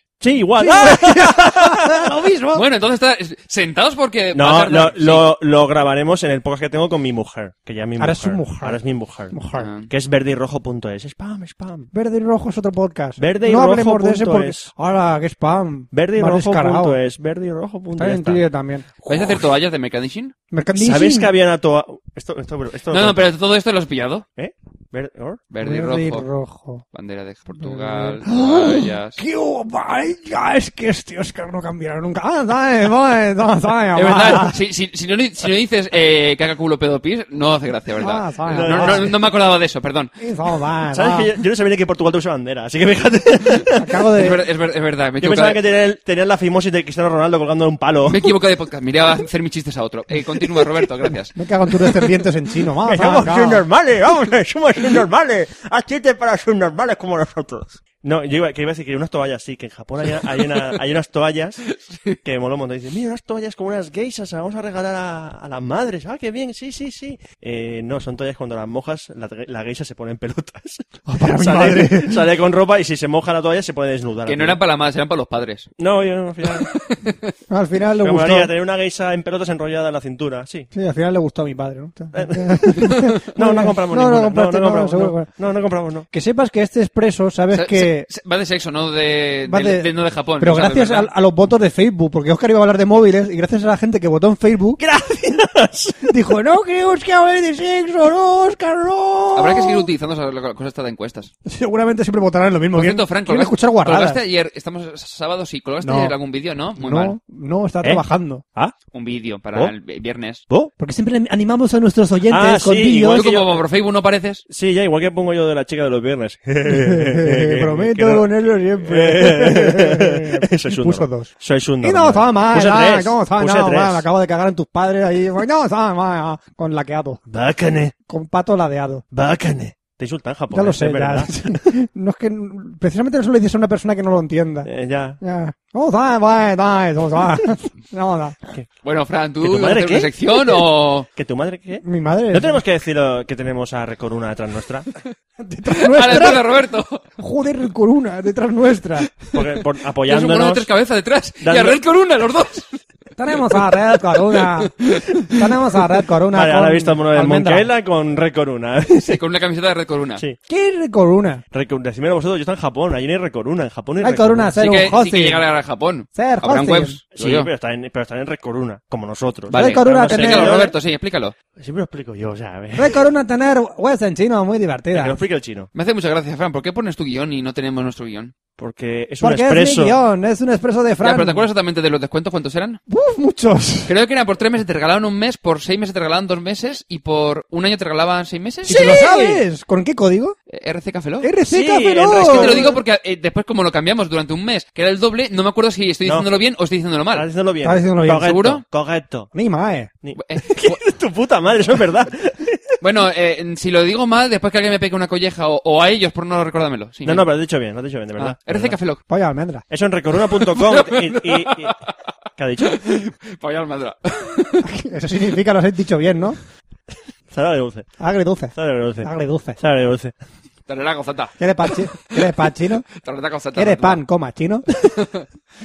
Sí, igual. ¡Ah! lo mismo. Bueno, entonces está- es- sentados porque... va a No, lo, tardar- lo, lo grabaremos en el podcast que tengo con mi mujer, que ya es mi Ahora es mujer. su mujer. Ahora es mi mujer. Ah. Que es verdeyrrojo.es. Spam, spam. Verde y rojo es otro podcast. Verde y no rojo hablemos de ese punto porque. es. Ahora, qué spam. Verde y Más descarado. rojo.es. Verde y rojo.es. Está en Twitter también. ¿Vais a hacer toallas de Mechanician? Mercandising. ¿Sabéis que había una toa... Esto, esto, esto, No, no, pero todo esto lo has pillado. ¿Eh? Ver- or- Verde y Verde rojo. rojo. ¡Ah! Bandera de Portugal, toallas... ¡Qué vaya! Es que este Oscar no cambiará nunca. ¡Ah, dale, vale, no, dale, Es va. verdad, si, si- si no, di- si no dices eh, caca culo pedo pis, no hace gracia, ¿verdad? Ah, vale, no, no, vale. no me acordaba de eso, perdón. Sí, no, va, ¿Sabes va. que yo, yo no sabía ni que Portugal tuviese bandera? Así que fíjate. Acabo Es, ver- de... es ver- es verdad, me he Yo pensaba equivocado. que de- tenían tenía la fimosis de Cristiano Ronaldo colgando en un palo. Me he equivocado de podcast, miré a hacer mis chistes a otro. Eh, continúa, Roberto, gracias. Me cago en tus descendientes en chino. Va, va, Somos va. Ah, subnormales, vamos, somos subnormales. Haz chistes para subnormales como nosotros. No, yo iba, que iba a decir que unas toallas, sí, que en Japón hay, hay, una- hay unas toallas que moló un montón. Dicen, mira, unas toallas como unas geishas, se las vamos a regalar a, a las madres. Ah, qué bien, sí, sí, sí. Eh, no, son toallas cuando las mojas, la, la geisha se pone en pelotas. para mi sale, madre. sale con ropa y si se moja la toalla se puede desnudar. Que no eran para la madre, eran para los padres. No, yo no, al final. Al final le Me gustó. molaría tener una geisha en pelotas enrollada en la cintura, sí. Sí, al final le gustó a mi padre, ¿no? No, no compramos no, ninguna. No, compraste, no, compramos, seguro no. que- No, no compramos, no. Que sepas que este expreso, sabes Se- que... se- se- va de sexo, no de, va de- de- de- no de Japón. Pero o sea, de gracias a, verdad. a los votos de Facebook, porque Oscar iba a hablar de móviles, y gracias a la gente que votó en Facebook... ¡Gracias! Dijo, no creemos que hable de sexo, no, Oscar, no. Habrá que seguir utilizando esa- la cosa esta de encuestas. Seguramente siempre votarán lo mismo. Por Quieren- cierto, Franco, quieren escuchar guarradas. colgaste ayer, estamos sábado, sí, colgaste No. ayer algún vídeo, ¿no? Muy no, mal. no, está ¿Eh? trabajando. ¿Ah? Un vídeo para ¿Oh? el viernes. ¿Vos? Porque siempre animamos a nuestros oyentes Ah, con sí, vídeos. igual Tú que yo- como por Facebook no pareces. Sí, ya, igual que pongo yo de la chica de los viernes. Eh, Prometo Que no- ponerlo Eh, siempre. Sois Y un eh, puso normal. dos. Sois un Y no, normal. está mal, Puse ah, tres. no, está Puse no, tres. mal, acabo de cagar en tus padres ahí, no, está mal, ah, con laqueado, Bácane, con pato ladeado. bácane. Te insultan, Japón. ya lo es sé, ya. verdad. no es que, precisamente no se lo dices a una persona que no lo entienda. Eh, ya. Ya. Oh, No, está mal, está mal, está mal. No, no. Bueno, Fran, ¿tú ¿Que tu ibas a madre hacer una qué? sección o...? ¿Que tu madre qué? Mi madre. ¿No tenemos que decir lo que tenemos a Recoruna detrás nuestra? Detrás Vale, nuestra. espera, Ah, Roberto. Joder, el corona, detrás nuestra. Porque, por, Es un mono de apoyándonos. tres cabezas detrás. Y a Dando- Red Corona, los dos. Tenemos a Red Corona. Tenemos a Red Corona. Vale, ahora con he visto el mono de almendra. Moncaela con Recoruna. Sí, con una camiseta de Red Corona. Sí. ¿Qué es Red Corona? Reco- Decídmelo vosotros, yo estoy en Japón, allí no hay Recoruna, en Japón hay Red Corona, Sí que, ser un sí que hosting. llegará a Japón. Ser Habrán hosting. webs. Sí, digo yo. pero están, en, pero están en Recoruna, como nosotros. Vale. Red Corona Vamos, tener, Explícalo, Pero- Roberto, sí, explícalo. Siempre lo explico yo, o sea, a ver. Red Corona tener webs en chino muy Que lo divertida. explique el chino. Me hace mucha gracia, Fran. ¿Por qué pones tu guión y no tenemos nuestro guión? Porque es un Porque es mi expreso. guión, es un expreso de Ya, Fran. pero ¿te acuerdas exactamente de los descuentos? ¿Cuántos eran? Uf, muchos. Creo que era por tres meses te regalaban un mes, por seis meses te regalaban dos meses y por un año te regalaban seis meses. Si te lo sabes, ¿con qué código? Eh, RC Café Lock. RC Sí, Café el Lock. resto- Es que te lo digo porque eh, después como lo cambiamos durante un mes, que era el doble, no me acuerdo si estoy No. diciéndolo bien o estoy diciéndolo Estás mal. diciéndolo bien. Estás diciéndolo bien. Correcto, ¿Seguro? Correcto. Ni mae. Ni- Eh, tu puta madre, eso es verdad. bueno, eh, si lo digo mal, después que alguien me pegue una colleja o, o a ellos por no recordármelo. Sí, No, no, pero lo has dicho bien, lo has dicho bien, de Ah, verdad. de RC verdad. Café Lock. Polla de almendra. Eso en recoruna.com y, y, y- ¿Qué ha dicho? Polla almendra. Eso significa, lo has dicho bien, ¿no? Sara de dulce. Agridulce. Sara de dulce. Agridulce. Sara de dulce. Tarara cosata. ¿Quieres pan, chi- ¿Quieres pan chino? Tarara cosata. ¿Quieres pan, coma chino?